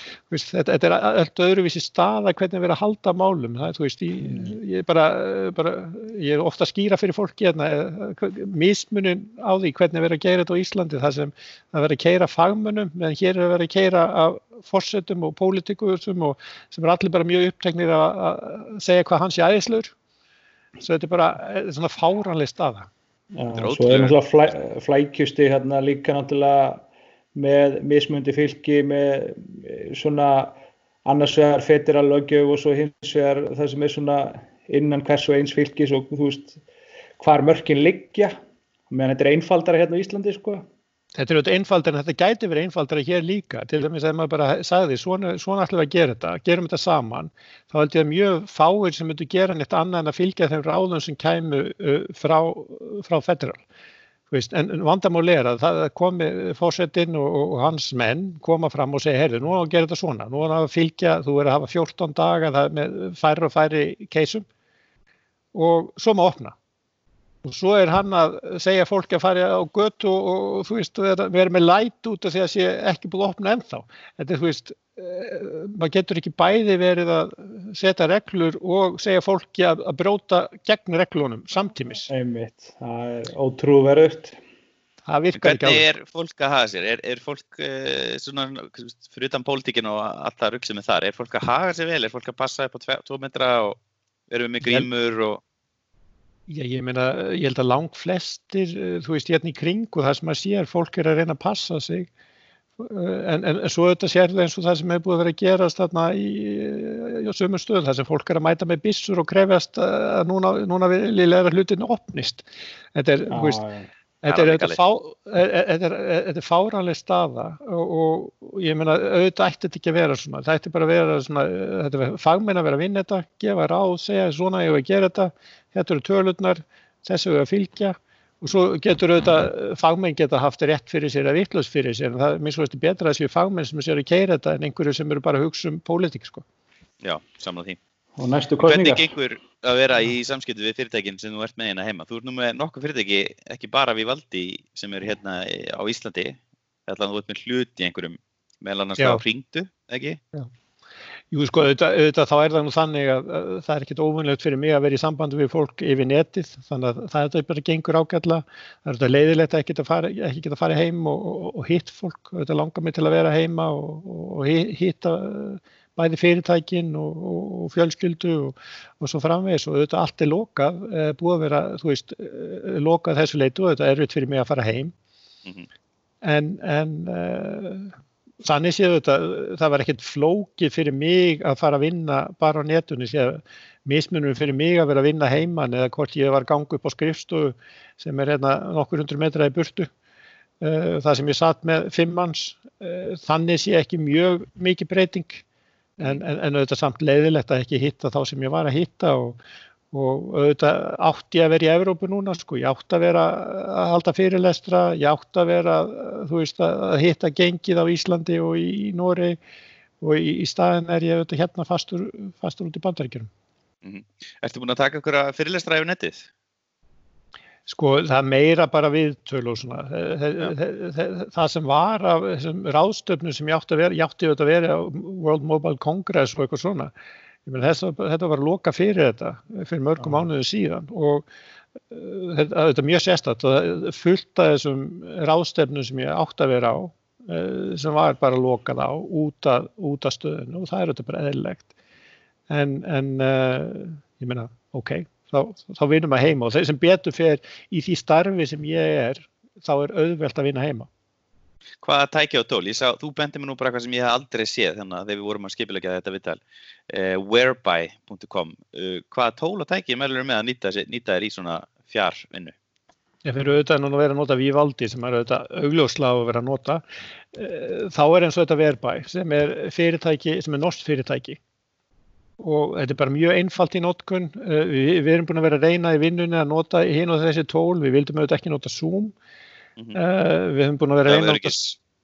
veist, þetta, þetta er allt öðruvísi staða hvernig við erum að halda málum, það, þú veist, ég, ég, er bara, bara, ég er ofta að skýra fyrir fólki hérna, eh, mismunin á því hvernig við erum að gera þetta á Íslandi, það sem það verður að keira fagmönnum, meðan hér er að vera að keira af fórsetum og pólitíkusum og sem er allir bara mjög uppteknir að, að segja hvað hans er æðislur svo þetta er bara eh, svona fáranleg staða. Já, svo er náttúrulega flæ, flækjusti hérna líka náttúrulega með mismundi fylki með eh, svona annars vegar federal lögjöf og svo hins vegar það sem er svona innan hvers og eins fylkis og þú veist hvar mörkin liggja. Meðan þetta er einfaldara hérna á Íslandi sko þetta er auðvitað einfaldar en þetta gæti verið einfaldara hér líka. Til dæmis að maður bara sagði svona, svona ætlum við að gera þetta, gerum þetta saman þá held ég að mjög fáir sem myndu gera neitt annað en að fylgja þeim ráðum sem kæmu uh, frá, frá federal. Veist, en vandamál er að það komi fórsetin og, og hans menn koma fram og segja, heyrðu, nú á að gera þetta svona, nú á að fylgja, þú verður að hafa 14 daga það er með færri og færri keisum. Og svo má opna. Og svo er hann að segja fólki að fara á götu og, og þú veist, vera, með læt út af því að sé ekki búið að opna ennþá. Þetta er, þú veist, eh, maður getur ekki bæði verið að setja reglur og segja fólki að, að bróta gegn reglunum samtímis. einmitt, það er ótrúverðugt Það virkar ekki Hvernig alveg. er fólk að haga sér? Er, er fólk uh, svona, fyrir utan pólitíkin og allt það rugg sem er þar, er fólk að haga sér vel? Er fólk að passa upp á tvo metra og erum við með grímur og Já, ég meina, ég held að lang flestir, eh, þú veist, hérna í kring og það sem maður sér, fólk er að reyna að passa sig. Eh, en, en, svo þetta sér það eins og það sem hefur búið að vera að gerast þarna í, í sömur stöð, það sem fólk er að mæta með byssur og krefjast eh, að núna, núna viljilega hlutin opnist. Þetta er, þú veist, Þetta er, er þetta, alveg fá, er, er, þetta er, þetta er fáranleg staða og, og ég meina auðvitað ætti þetta ekki að vera svona, það ætti bara að vera svona, þetta er fagmenn að vera að vinna þetta, gefa ráð, segja svona ég að gera þetta, þetta eru tölurnar, þessu er að fylgja og svo getur auðvitað fagmenn geta haft rétt fyrir sér eða vitlaus fyrir sér en það er minnst veist betra að séu fagmenn sem séu að keira þetta en einhverju sem eru bara að hugsa um pólitík sko. já, samla því. og næstu Hvernig kostningar gengur að vera í samskiptu við fyrirtækin sem þú ert með hérna heima? Þú ert nú með nokkuð fyrirtæki, ekki bara við valdi sem eru hérna á Íslandi, ætlaðan þú ert með hlut í einhverjum meðal annars Já. á hringdu, ekki? Jú, sko, auðvitað, auðvitað þá er það nú þannig að, að það er ekkert óvunlegt fyrir mig að vera í sambandi við fólk yfir netið, þannig að það er bara gengur ágætla, það er auðvitað leiðilegt að ekki farið, ekki geta farið heim og, og, og hitt fólk, auðvitað langar mig til að vera heima og, og hitta bæði fyrirtækin og fjölskyldu og svo framvegis. Og auðvitað allt er lokað, eh, búið að vera, þú veist, eh, lokað þessu leitu og auðvitað er auðvitað fyrir mig að fara heim, -hmm. en, en uh, þannig séu þetta, það var ekkert flókið fyrir mig að fara að vinna bara á netunni, séu mismunum fyrir mig að vera að vinna heimann eða hvort ég var gangu upp á skrifstofu sem er hérna nokkur hundru metra í burtu eh, það sem ég satt með fimm manns, eh, þannig sé ekki mjög mikið breyting. En, en, en auðvitað samt leiðilegt að ekki hitta þá sem ég var að hitta og, og auðvitað átti að vera í Evrópu núna sko, ég átti að vera að halda fyrirlestra, ég átti að vera þú veist að hitta gengið á Íslandi og í Nóri og í, í staðin er ég auðvitað hérna fastur, fastur út í bandaríkjum mm -hmm. Ertu búin að taka að fyrirlestra yfir nettið? Sko það meira bara viðtölu og svona. Það sem var af þessum ráðstöfnum sem ég átti að vera, ég átti auðvitað að vera World Mobile Congress og eitthvað svona þess, þetta var loka fyrir þetta fyrir mörgum mánuðu síðan og uh, þetta er mjög sérstatt og fullt af þessum ráðstefnum sem ég átt að vera á uh, sem var bara lokað á út af, út af stöðinu og það er þetta bara eðlilegt. En, en uh, ég meina ok, þá, þá vinum að heima og þeir sem betur fyrir í því starfi sem ég er þá er auðvelt að vinna heima Hvaða tæki á tól? Ég sá, þú bendi mér nú bara eitthvað sem ég hef aldrei séð þannig að þegar við vorum að skipilegja þetta viðtal. Uh, whereby.com uh, Hvaða tól og tæki meðlur með að nýta, nýta þér í svona fjárvinnu? Ég fyrir auðvitað núna að vera að nota Vivaldi sem er auðvitað augljósla á að vera að nota. Uh, þá er eins og þetta Whereby sem er fyrirtæki, sem er norsk fyrirtæki. Og þetta er bara mjög einfalt í notkun. Við, við erum búin að vera að reyna í vinnunni að nota hinn og þessi tól, við vildum auðvitað ekki nota Zoom Mm -hmm. uh, við höfum búin að vera